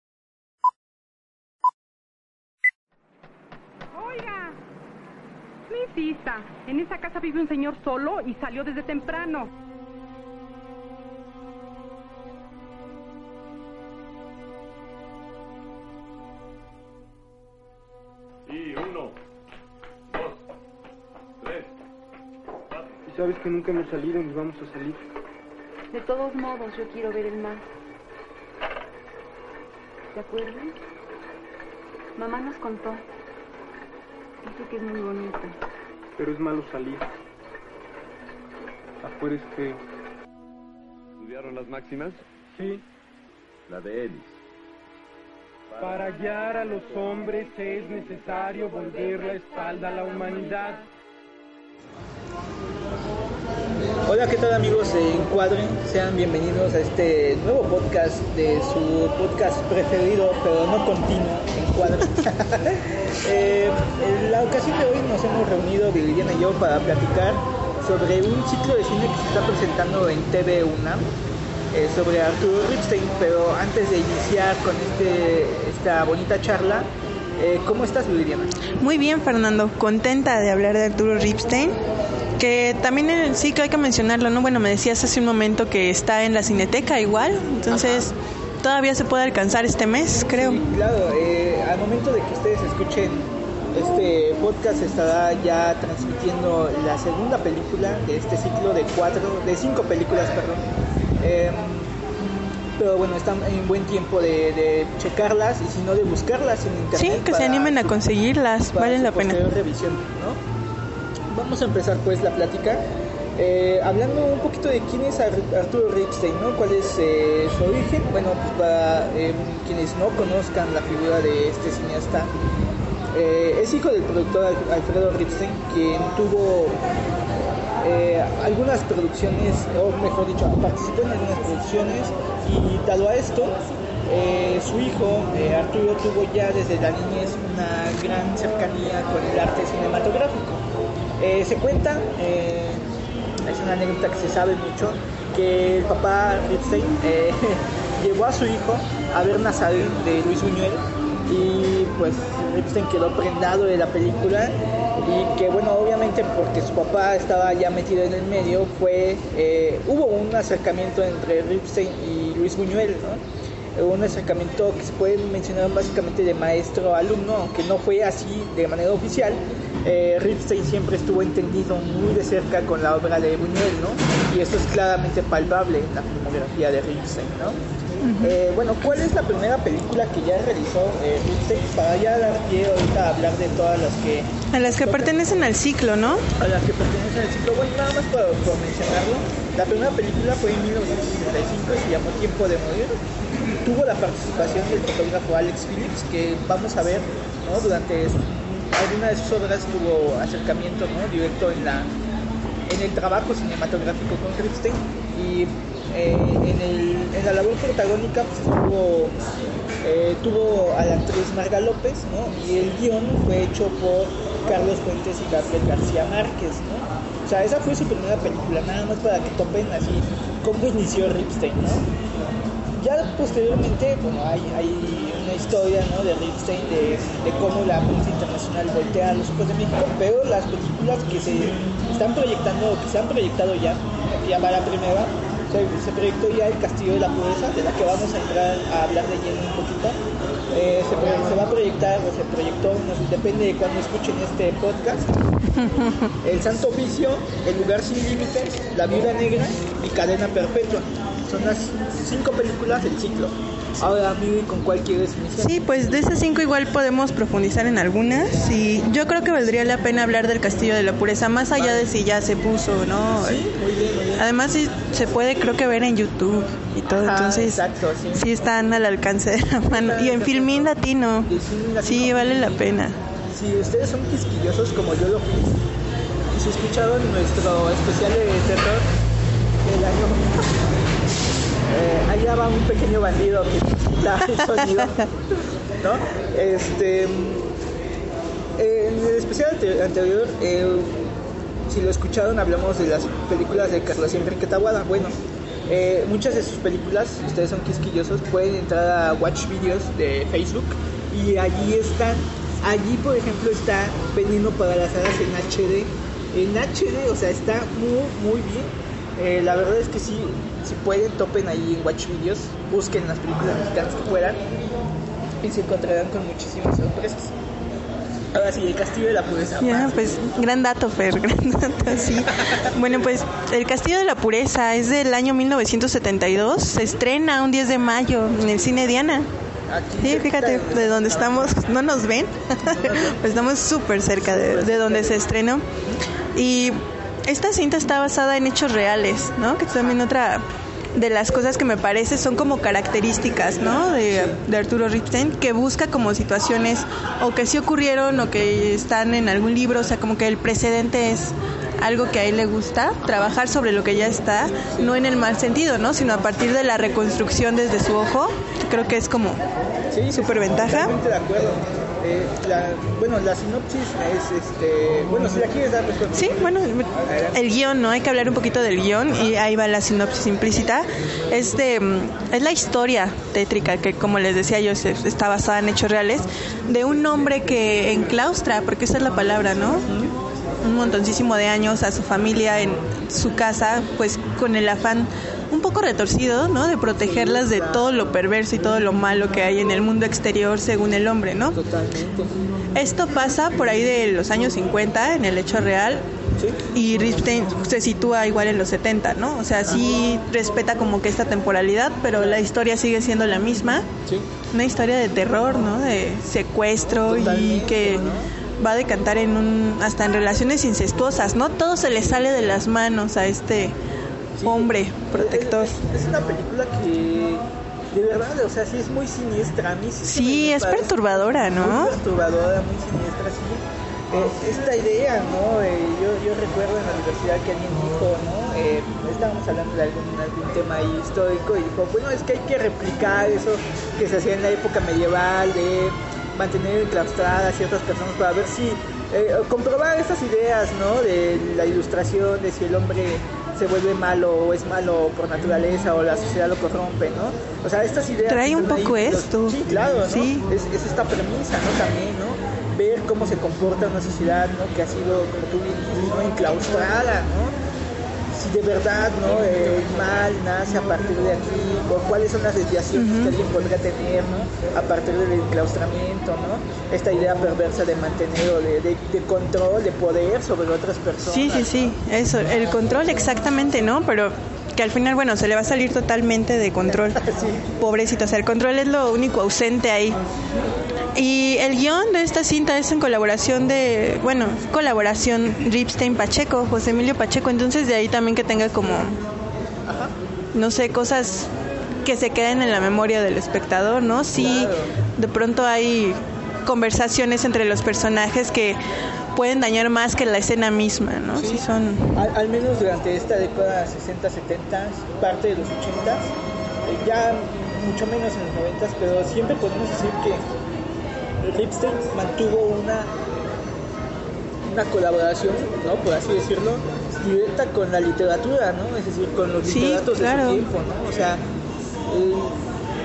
En esa casa vive un señor solo y salió desde temprano. Y uno, dos, tres, cuatro. Y sabes que nunca hemos salido ni vamos a salir. De todos modos, yo quiero ver el mar. ¿De acuerdo? Mamá nos contó. Dice que es muy bonito. Pero es malo salir. Afuera es feo. ¿Estudiaron las máximas? Sí. La de Ellis. Para guiar a los hombres es necesario volver la espalda a la humanidad. Hola, ¿qué tal amigos de Encuadre? Sean bienvenidos a este nuevo podcast de su podcast preferido, pero no continuo, Encuadre. eh, en la ocasión de hoy nos hemos reunido Viridiana y yo para platicar sobre un ciclo de cine que se está presentando en TV UNAM eh, sobre Arturo Ripstein, pero antes de iniciar con este, esta bonita charla, eh, ¿cómo estás Viridiana? Muy bien, Fernando. Contenta de hablar de Arturo Ripstein. Que también el ciclo hay que mencionarlo, ¿no? Bueno, me decías hace un momento que está en la Cineteca igual, entonces todavía se puede alcanzar este mes, creo. Sí, claro, eh, al momento de que ustedes escuchen este podcast estará ya transmitiendo la segunda película de este ciclo de cuatro, de cinco películas, perdón. Eh, pero bueno, están en buen tiempo de, de, checarlas y si no de buscarlas en internet. Sí, que se animen a conseguirlas, valen la pena. Revisión, ¿no? Vamos a empezar pues la plática. Eh, hablando un poquito de quién es Arturo Ripstein, ¿no? ¿Cuál es eh, su origen? Bueno, pues para eh, quienes no conozcan la figura de este cineasta, es hijo del productor Alfredo Ripstein, quien tuvo algunas producciones, o mejor dicho, participó en algunas producciones y dado a esto, su hijo, Arturo, tuvo ya desde la niñez una gran cercanía con el arte cinematográfico. Eh, se cuenta, es una anécdota que se sabe mucho, que el papá Ripstein llevó a su hijo a ver Nazaret de Luis Buñuel y pues Ripstein quedó prendado de la película y que bueno obviamente porque su papá estaba ya metido en el medio fue hubo un acercamiento entre Ripstein y Luis Buñuel ¿no? un acercamiento que se puede mencionar básicamente de maestro alumno, aunque no fue así de manera oficial. Eh, Ripstein siempre estuvo entendido muy de cerca con la obra de Buñuel, ¿no? Y esto es claramente palpable en la filmografía de Ripstein, ¿no? Uh -huh. eh, bueno, ¿cuál es la primera película que ya realizó eh, Ripstein? Para ya dar pie ahorita a hablar de todas las que... A las que pertenecen al ciclo, ¿no? A las que pertenecen al ciclo. Bueno, nada más para, para mencionarlo. La primera película fue en 1965 y se llamó Tiempo de Morir tuvo la participación del fotógrafo Alex Phillips, que vamos a ver ¿no? durante alguna de sus obras tuvo acercamiento ¿no? directo en la, en el trabajo cinematográfico con Ripstein y eh, en, la labor protagónica pues, estuvo, eh, tuvo a la actriz Marga López ¿no? y el guion fue hecho por Carlos Fuentes y Gabriel García Márquez. ¿no? O sea, esa fue su primera película, nada más para que topen así cómo inició Ripstein, ¿no? Ya posteriormente, bueno, hay, hay una historia ¿no? de Ripstein de, de, cómo la prensa internacional voltea a los ojos de México, pero las películas que se están proyectando, que se han proyectado ya, ya va la primera, se, se, proyectó ya El Castillo de la Pureza, de la que vamos a entrar a hablar de lleno un poquito. Eh, se, se, va a proyectar o se proyectó, no, depende de cuando escuchen este podcast. El Santo Oficio, El Lugar Sin Límites, La Viuda Negra y Cadena Perpetua. Son las cinco películas del ciclo. Ahora, Miri, ¿con cuál quieres iniciar? Sí, pues de esas cinco igual podemos profundizar en algunas y yo creo que valdría la pena hablar del Castillo de la Pureza, más allá de si ya se puso, ¿no? Sí, muy bien, muy bien. Además, sí, se puede creo que ver en YouTube y todo. Ajá, Entonces, exacto, sí. están al alcance de la mano. Y en Filmín Latino. Y Filmín Latino. Sí, vale la pena. Si ustedes son quisquillosos como yo lo fui, y si escucharon nuestro especial de terror año, eh, allá va un pequeño bandido que quita el sonido. Este, en el especial ante- anterior, eh, si lo escucharon, hablamos de las películas de Carlos Enrique Taboada. Bueno, eh, muchas de sus películas, si ustedes son quisquillosos, pueden entrar a Watch Videos de Facebook y allí están. Allí, por ejemplo, está Veneno para las Hadas en HD. En HD, o sea, está muy, muy bien. Eh, la verdad es que sí, si pueden, topen ahí en Watch Videos, busquen las películas mexicanas que puedan y se encontrarán con muchísimas sorpresas. Ahora sí, el castillo de la pureza. Ya, más. pues gran dato, Fer, gran dato, sí. Bueno, pues El Castillo de la Pureza es del año 1972, se estrena un 10 de mayo en el cine Diana. Aquí Sí, fíjate, de- de donde estamos, ¿no nos ven? Pues estamos súper cerca de, de donde se estrenó. Y esta cinta está basada en hechos reales, ¿no? Que también otra de las cosas que me parece son como características, ¿no? De, de Arturo Ripstein, que busca como situaciones o que sí ocurrieron o que están en algún libro, o sea, como que el precedente es algo que a él le gusta, trabajar sobre lo que ya está, no en el mal sentido, ¿no? Sino a partir de la reconstrucción desde su ojo, creo que es como Sí, sí, Eh, la, bueno, la sinopsis es, este, bueno, si la quieres dar, pues, Sí, bueno, el guion, ¿no? Hay que hablar un poquito del guion y ahí va la sinopsis implícita. Es, de, mm, es la historia tétrica que, como les decía yo, se- está basada en hechos reales, de un hombre que enclaustra, porque esa es la palabra, ¿no? Un montoncísimo de años a su familia en su casa, pues con el afán un poco retorcido, ¿no? De protegerlas de todo lo perverso y todo lo malo que hay en el mundo exterior según el hombre, ¿no? Esto pasa por ahí de los años 50 en el hecho real y Ripstein se sitúa igual en los 70, ¿no? O sea, sí respeta como que esta temporalidad, pero la historia sigue siendo la misma. Una historia de terror, ¿no? De secuestro y que va a decantar en un hasta en relaciones incestuosas, ¿no? Todo se le sale de las manos a este hombre protector. Es, una película que, de verdad, o sea, sí es muy siniestra. A mí sí, es parece perturbadora, Muy ¿no? perturbadora, muy siniestra, sí. Eh, esta idea, ¿no? Eh, yo, yo recuerdo en la universidad que alguien dijo, ¿no? Eh, estábamos hablando de algún, algún tema ahí histórico y dijo, bueno, es que hay que replicar eso que se hacía en la época medieval de mantener enclaustradas ciertas personas para ver si, eh, comprobar estas ideas, ¿no? De la ilustración, de si el hombre se vuelve malo o es malo por naturaleza o la sociedad lo corrompe, ¿no? O sea, estas ideas... Trae un ahí, poco los- esto. Sí, claro, ¿no? Sí. Es, es esta premisa, ¿no? También, ¿no? Ver cómo se comporta una sociedad, ¿no? Que ha sido, como tú dices, ¿no? Enclaustrada, ¿no? De verdad, ¿no? Eh, el mal nace a partir de aquí, o cuáles son las desviaciones que alguien podría tener, ¿no? A partir del enclaustramiento, ¿no? Esta idea perversa de mantener o de, de- de control, de poder sobre otras personas. Sí, sí, sí, eso, el control exactamente, ¿no? Pero que al final, bueno, se le va a salir totalmente de control. Pobrecito, o sea, el control es lo único ausente ahí. Y el guion de esta cinta es en colaboración de, bueno, colaboración Ripstein Pacheco, José Emilio Pacheco, entonces de ahí también que tenga como, no sé, cosas que se queden en la memoria del espectador, ¿no? Sí, de pronto hay conversaciones entre los personajes que pueden dañar más que la escena misma, ¿no? Sí, son... Al, al menos durante esta década 60, 70, parte de los 80, eh, ya mucho menos en los 90, pero siempre podemos decir que Ripstein mantuvo una una colaboración, ¿no? por así decirlo, directa con la literatura, ¿no? Es decir, con los Sí, literatos de claro. su tiempo, ¿no? O sea, eh,